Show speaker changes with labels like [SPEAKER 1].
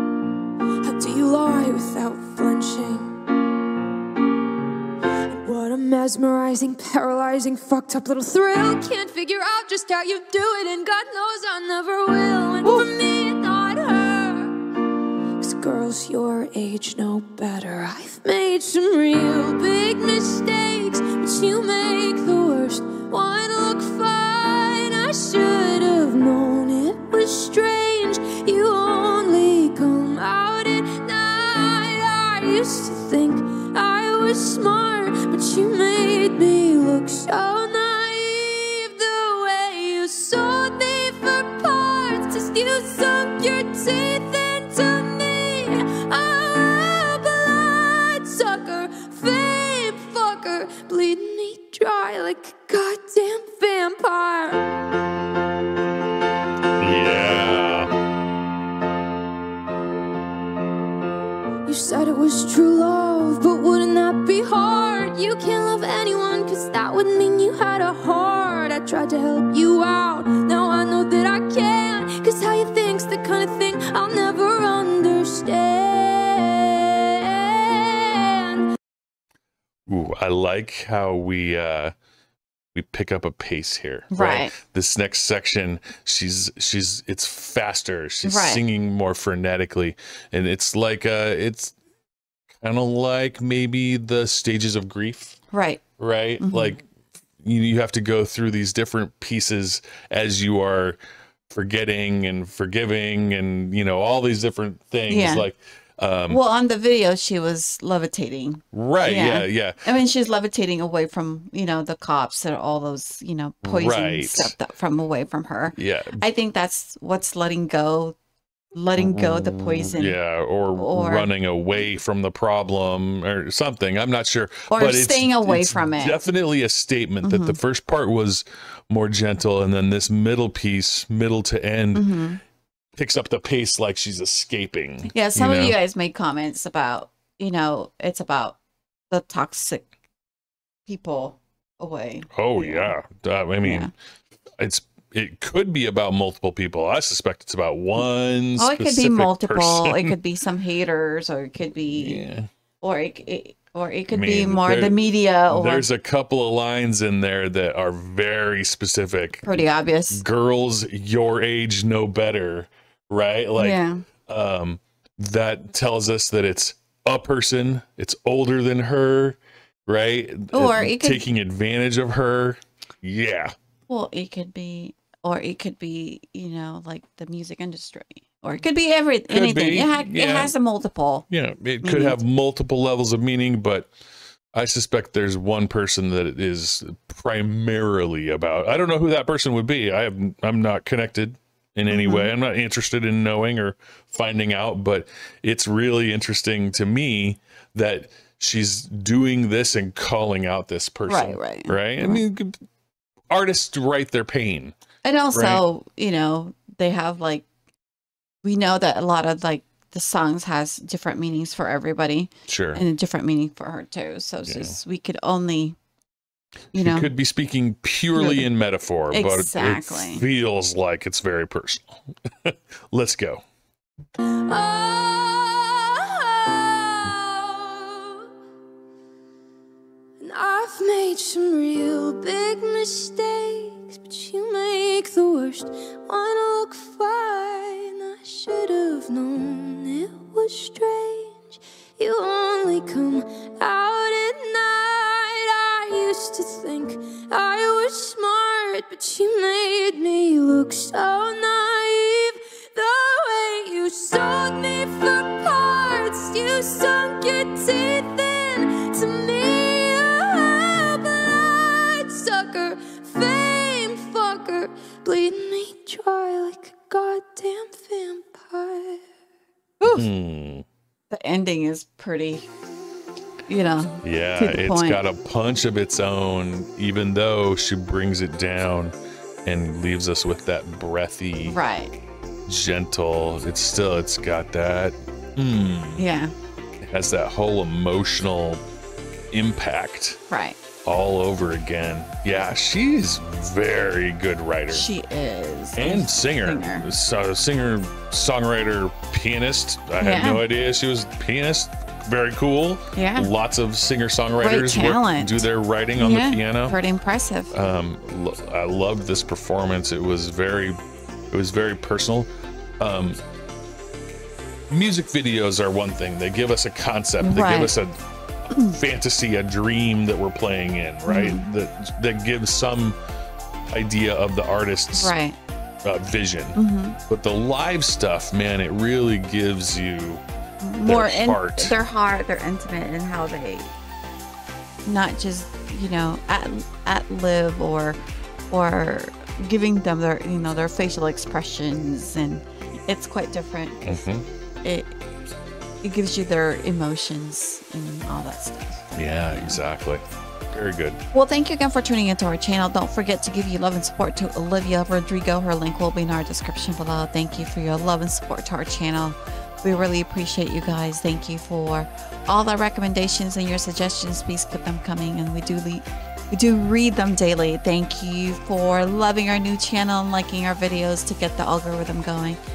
[SPEAKER 1] How do you lie without flinching? What a mesmerizing, paralyzing, fucked up little thrill. Can't figure out just how you do it, and God knows I never will. And for me, girls your age know better. I've made some real big mistakes, but you make the worst one look fine. I should have known it was strange. You only come out at night. I used to think I was smart, but you made me look so naive. Vampire.
[SPEAKER 2] Yeah.
[SPEAKER 1] You said it was true love, but wouldn't that be hard? You can't love anyone, cause that would mean you had a heart. I tried to help you out, now I know that I can't. Cause how you think's the kind of thing I'll never understand.
[SPEAKER 2] Ooh, I like how we uh we pick up a pace here.
[SPEAKER 3] Right.
[SPEAKER 2] This next section, she's she's it's faster. She's
[SPEAKER 3] Right.
[SPEAKER 2] singing more frenetically, and it's like uh it's kind of like maybe the stages of grief,
[SPEAKER 3] Right.
[SPEAKER 2] right?
[SPEAKER 3] Mhm.
[SPEAKER 2] Like you, you have to go through these different pieces as you are forgetting and forgiving and you know all these different things
[SPEAKER 3] Yeah.
[SPEAKER 2] like um
[SPEAKER 3] Well, on the video, she was levitating.
[SPEAKER 2] right
[SPEAKER 3] yeah.
[SPEAKER 2] yeah yeah
[SPEAKER 3] I mean, she's levitating away from you know the cops and all those you know poison
[SPEAKER 2] Right.
[SPEAKER 3] stuff that from away from her.
[SPEAKER 2] yeah
[SPEAKER 3] I think that's what's letting go, letting go the poison,
[SPEAKER 2] yeah or,
[SPEAKER 3] Or-
[SPEAKER 2] running away from the problem or something i'm not sure
[SPEAKER 3] or
[SPEAKER 2] but it's-
[SPEAKER 3] staying away
[SPEAKER 2] it's
[SPEAKER 3] from it.
[SPEAKER 2] definitely a statement that the first part was more gentle and then this middle piece middle to end
[SPEAKER 3] hmm
[SPEAKER 2] picks up the pace like she's escaping
[SPEAKER 3] Yeah, some
[SPEAKER 2] you
[SPEAKER 3] of you guys made comments about you know it's about the toxic people away.
[SPEAKER 2] oh
[SPEAKER 3] Yeah.
[SPEAKER 2] yeah, i mean
[SPEAKER 3] Yeah.
[SPEAKER 2] it's it could be about multiple people i suspect it's about one
[SPEAKER 3] Oh, it could be multiple.
[SPEAKER 2] person.
[SPEAKER 3] It could be some haters, or it could be,
[SPEAKER 2] yeah
[SPEAKER 3] or it, it or it could
[SPEAKER 2] mean,
[SPEAKER 3] be more
[SPEAKER 2] there-
[SPEAKER 3] the media, or
[SPEAKER 2] there's a couple of lines in there that are very specific
[SPEAKER 3] pretty obvious.
[SPEAKER 2] girls your age know better right? Like
[SPEAKER 3] yeah,
[SPEAKER 2] um that tells us that it's a person it's older than her right?
[SPEAKER 3] Or
[SPEAKER 2] Uh,
[SPEAKER 3] it could-
[SPEAKER 2] taking advantage of her. Yeah.
[SPEAKER 3] Well, it could be, or it could be, you know, like the music industry, or it could be every anything.
[SPEAKER 2] be,
[SPEAKER 3] It, ha- it has a multiple.
[SPEAKER 2] yeah it could have multiple levels of meaning but i suspect there's one person that it is primarily about i don't know who that person would be. I have i'm not connected in any
[SPEAKER 3] Mhm.
[SPEAKER 2] way i'm not interested in knowing or finding out but it's really interesting to me that she's doing this and calling out this person
[SPEAKER 3] Right, right,
[SPEAKER 2] right i mean artists write their pain
[SPEAKER 3] And also, you know, they have like we know that a lot of like the songs has different meanings for everybody
[SPEAKER 2] sure
[SPEAKER 3] and a different meaning for her too. So it's
[SPEAKER 2] Yeah.
[SPEAKER 3] just we could only you
[SPEAKER 2] She
[SPEAKER 3] know
[SPEAKER 2] could be speaking purely
[SPEAKER 3] Yeah.
[SPEAKER 2] in metaphor, but it-
[SPEAKER 3] Exactly.
[SPEAKER 2] it feels like it's very personal. Let's go.
[SPEAKER 1] Oh, and I've made some real big mistakes, but you make the worst one look fine. I should have known it was strange. You only come look so naive. The way you sold me for parts, you sunk your teeth into me. A blind sucker, fame fucker, bleed me dry like a goddamn vampire.
[SPEAKER 2] Hmm.
[SPEAKER 3] the ending is pretty you know
[SPEAKER 2] Yeah,
[SPEAKER 3] To the
[SPEAKER 2] it's
[SPEAKER 3] point.
[SPEAKER 2] got a punch of its own, even though she brings it down and leaves us with that breathy,
[SPEAKER 3] right.
[SPEAKER 2] gentle. It's still, it's got that. Hmm.
[SPEAKER 3] Yeah,
[SPEAKER 2] It has that whole emotional impact
[SPEAKER 3] right.
[SPEAKER 2] all over again. Yeah, she's very good writer.
[SPEAKER 3] She is.
[SPEAKER 2] and singer,
[SPEAKER 3] Singer.
[SPEAKER 2] So, singer, songwriter, pianist. I
[SPEAKER 3] Yeah.
[SPEAKER 2] had no idea she was a pianist. Very cool.
[SPEAKER 3] Yeah.
[SPEAKER 2] Lots of singer songwriters do their writing on
[SPEAKER 3] yeah,
[SPEAKER 2] the piano.
[SPEAKER 3] Pretty impressive.
[SPEAKER 2] Um, lo- I loved this performance. It was very, it was very personal. Um, music videos are one thing. They give us a concept. They
[SPEAKER 3] Right.
[SPEAKER 2] give us a fantasy, a dream that we're playing in, right?
[SPEAKER 3] Mm-hmm.
[SPEAKER 2] That that gives some idea of the artist's
[SPEAKER 3] right.
[SPEAKER 2] uh, vision.
[SPEAKER 3] hmm
[SPEAKER 2] But the live stuff, man, it really gives you
[SPEAKER 3] More in
[SPEAKER 2] heart.
[SPEAKER 3] their heart, their intimate, and how they not just you know at at live or or giving them their you know their facial expressions and it's quite different
[SPEAKER 2] Mhm.
[SPEAKER 3] it it gives you their emotions and all that stuff.
[SPEAKER 2] Yeah, exactly. Very good.
[SPEAKER 3] Well, thank you again for tuning into our channel. Don't forget to give your love and support to Olivia Rodrigo. Her link will be in our description below. Thank you for your love and support to our channel. We really appreciate you guys. Thank you for all the recommendations and your suggestions. Please keep them coming, and we do le- we do read them daily. Thank you for loving our new channel and liking our videos to get the algorithm going.